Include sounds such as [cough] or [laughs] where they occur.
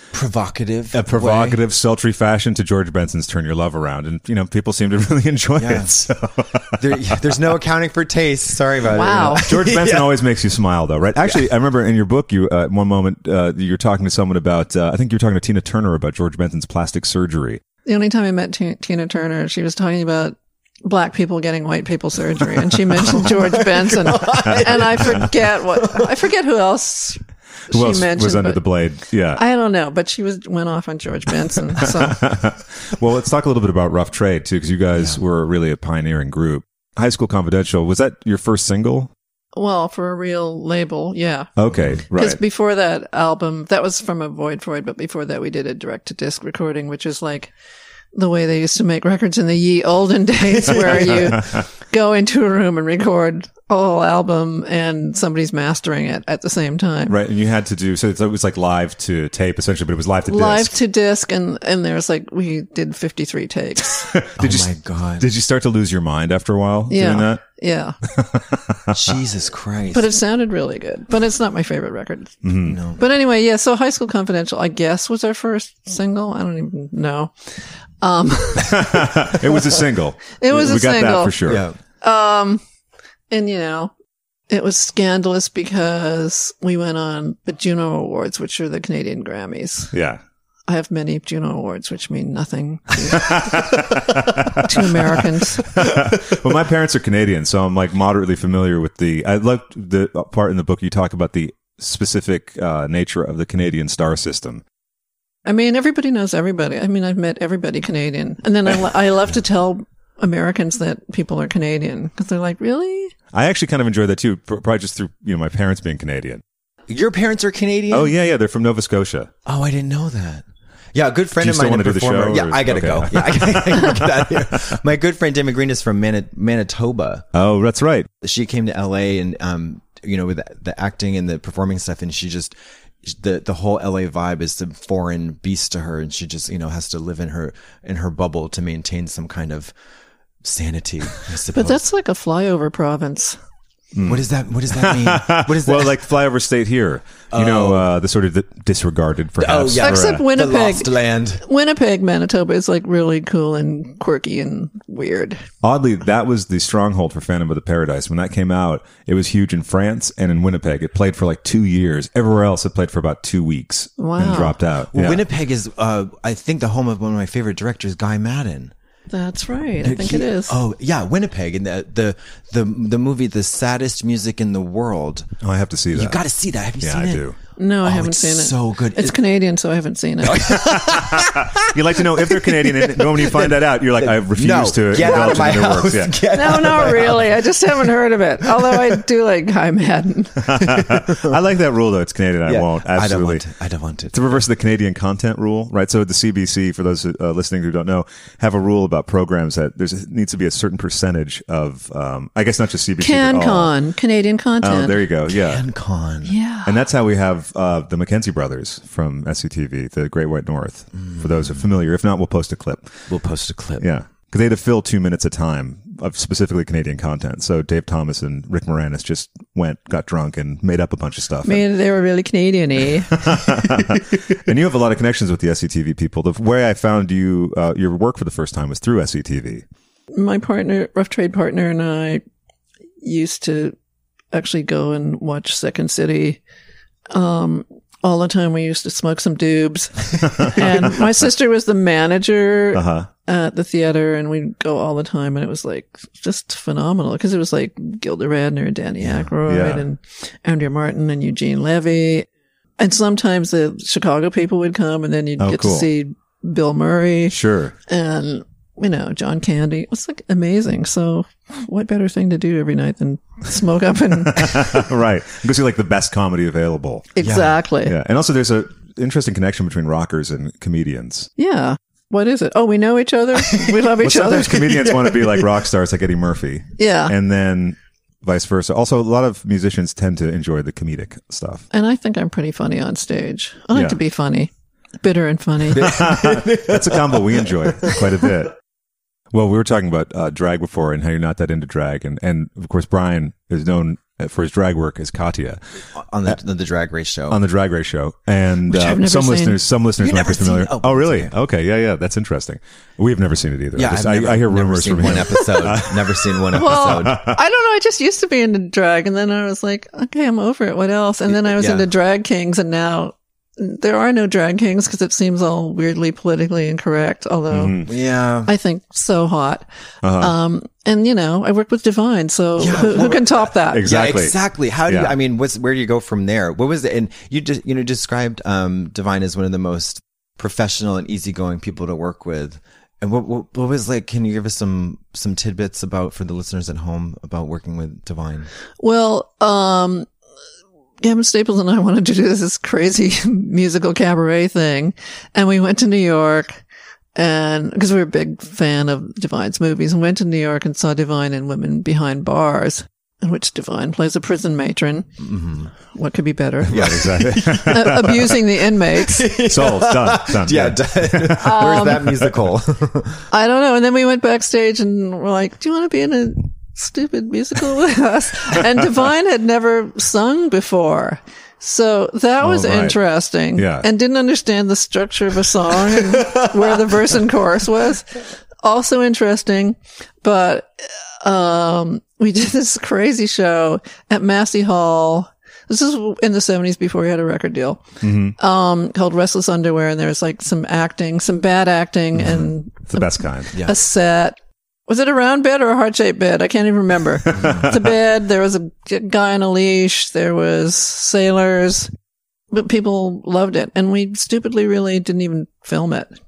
provocative. a way. provocative, sultry fashion to George Benson's "Turn Your Love Around," and you know people seem to [laughs] really enjoy Yeah. it. So. There, there's no accounting for taste. Sorry about Wow. it. [laughs] George Benson always makes you smile, though, right? Actually, I remember in your book, you uh, at one moment uh, you're talking to someone about. Uh, I think you're talking to Tina Turner about George Benson's plastic surgery. The only time I met T- Tina Turner, she was talking about black people getting white people surgery and she mentioned George Benson. and I forget what, I forget who else Who she else mentioned. was under but- the blade? Yeah. I don't know, but she was went off on George Benson. [laughs] So well, let's talk a little bit about Rough Trade too, because you guys were really a pioneering group. High School Confidential was that your first single? well, for a real label, yeah. Okay, Because right. before that album, that was from a Void Freud, but before that, we did a direct to disc recording, which is like the way they used to make records in the ye olden [laughs] days, where you [laughs] go into a room and record a whole album and somebody's mastering it at the same time. Right, and you had to do so. It's, it was like live to tape, essentially, but it was live to Live disc. to disc, and, and there's like, we did 53 takes. Did you Oh my God. Did you start to lose your mind after a while [laughs] Yeah. doing that? yeah. Jesus Christ. But it sounded really good. But it's not my favorite record. Mm. Hmm. No. But anyway, yeah. So High School Confidential, I guess, was our first single. I don't even know. It was a single. [laughs] It was we a got that single. for sure. yeah. And, you know, it was scandalous because we went on the Juno Awards, which are the Canadian Grammys. yeah. I have many Juno Awards, which mean nothing to, to Americans. well, my parents are Canadian, so I'm like moderately familiar with the. I loved the part in the book you talk about the specific uh, nature of the Canadian star system. I mean, everybody knows everybody. I mean, I've met everybody Canadian. And then I, lo- I love to tell Americans that people are Canadian because they're like, really? I actually kind of enjoy that too, pr- probably just through you know my parents being Canadian. Your parents are Canadian? Oh yeah, yeah, they're from Nova Scotia. Oh, I didn't know that. Yeah, a good friend Do you of still mine, wanna a do the performer. show, yeah, or- I gotta okay. go. Yeah, I gotta, I gotta [laughs] get out of here. My good friend Demi Green is from Mani- Manitoba. Oh, that's right. She came to LA and, um, you know, with the, the acting and the performing stuff, and she just the the whole LA vibe is the foreign beast to her, and she just you know has to live in her in her bubble to maintain some kind of sanity. I [laughs] But suppose. that's like a flyover province. what does that what does that mean? [laughs] What is Hmm. that? Oh. Well, like flyover state here, you know, uh, the sort of the disregarded perhaps. yeah. or, uh, Except the [laughs] Winnipeg. lost land. Winnipeg, Manitoba is like really cool and quirky and weird. oddly, that was the stronghold for Phantom of the Paradise. When that came out, it was huge in France and in Winnipeg. It played for like two years. Everywhere else, it played for about two weeks and Wow. dropped out. Well, Yeah. Winnipeg is, uh, I think, the home of one of my favorite directors, Guy Madden. That's right. I think it He- is. Oh yeah, Winnipeg and the the the the movie, the saddest music in the world. oh, I have to see that. You got to see that. Have you yeah, seen I it? do. No, I Oh, haven't it's seen it. so good. It's It- Canadian, so I haven't seen it. You like to know if they're Canadian, and [laughs] then when you find that out, you're like, I refuse No, to get out indulge of my in their house. works. Yeah. [laughs] Get no, not really. I just haven't heard of it. Although I do like Guy Madden. I like that rule though. It's Canadian. I Yeah. won't. I don't Absolutely. want it. I don't want it. It's the reverse of the Canadian content rule, right? So the CBC, for those uh, listening who don't know, have a rule about programs that there needs to be a certain percentage of, um, I guess not just CBC. but all. CanCon, Canadian Oh, content. there you go. Yeah. CanCon. yeah. And that's how we have love uh, the Mackenzie brothers from SCTV, The Great White North, for those who are familiar. If not, we'll post a clip. We'll post a clip. Yeah. Because they had to fill two minutes a time of specifically Canadian content. So Dave Thomas and Rick Moranis just went, got drunk, and made up a bunch of stuff. Man, they were really Canadian y. and you have a lot of connections with the SCTV people. The way I found you, uh, your work for the first time was through E SCTV. [laughs] My partner, rough trade partner, and I used to actually go and watch Second City. Um, all the time we used to smoke some doobs. and my sister was the manager Uh-huh. at the theater and we'd go all the time and it was like just phenomenal because it was like Gilda Radner, Danny Aykroyd Yeah. and Andrea Martin and Eugene Levy. And sometimes the Chicago people would come and then you'd Oh, get cool. to see Bill Murray Sure. [laughs] and you know, John Candy. It was like amazing. So what better thing to do every night than smoke [laughs] up and right. Go see like the best comedy available. exactly. Yeah. And also there's a interesting connection between rockers and comedians. Yeah. What is it? Oh, we know each other. We love Well, each other. [laughs] Uh. sometimes comedians want to be like rock stars, like Eddie Murphy. Yeah. And then vice versa. Also, a lot of musicians tend to enjoy the comedic stuff. And I think I'm pretty funny on stage. I like Yeah. to be funny, bitter [laughs] and funny. That's a combo we enjoy quite a bit. Well, we were talking about uh, drag before and how you're not that into drag. And, and of course, Brian is known for his drag work as Katya On the, the, the drag race show. on the Drag Race show. And I've uh, never some seen. listeners, some listeners You've might be never seen familiar. it? Oh, oh, really? Okay. Yeah. Yeah. That's interesting. We've never seen it either. I, yeah, just- I've I- never- I hear never rumors seen from one him. [laughs] episode. never seen one Well, I don't episode. know. I just used to be into drag, and then I was like, okay, I'm over it. What else? And then I was Yeah. into drag kings, and now there are no drag kings because it seems all weirdly politically incorrect. Although Mm-hmm. Yeah. I think so hot. Uh-huh. Um, and you know, I work with Divine, so who, who can top that? Exactly. Yeah, exactly. How do you, Yeah. I mean, what's, where do you go from there? What was it? And you just, you know, described, um, Divine as one of the most professional and easygoing people to work with. And what, what, what was like, can you give us some, some tidbits about for the listeners at home about working with Divine? Well, um, Gavin Staples and I [laughs] wanted to do this, this crazy [laughs] musical cabaret thing. And we went to New York and because we were a big fan of Divine's movies and went to New York and saw Divine and Women Behind Bars, in which Divine plays a prison matron. What could be better? [laughs] Yeah. [laughs] exactly. Uh, abusing the inmates. Solved. Done. Done. Yeah. [laughs] Where's Um, that musical? [laughs] I don't know. And then we went backstage and we're like, do you want to be in a stupid musical [laughs] with us? And Divine had never sung before. So that was Oh, right. interesting. Yeah. And didn't understand the structure of a [laughs] song and where the verse and chorus was. Also interesting. But, um, we did this crazy show at Massey Hall. This is in the 70s before we had a record deal Mm-hmm. um, called Restless Underwear. And there was like some acting, some bad acting and It's Mm-hmm. the best kind. Yeah. a set. Was it a round bed or a heart shaped bed? I can't [laughs] even remember. it's a bed. There was a g- guy on a leash. There was sailors, but people loved it. And we stupidly really didn't even film it.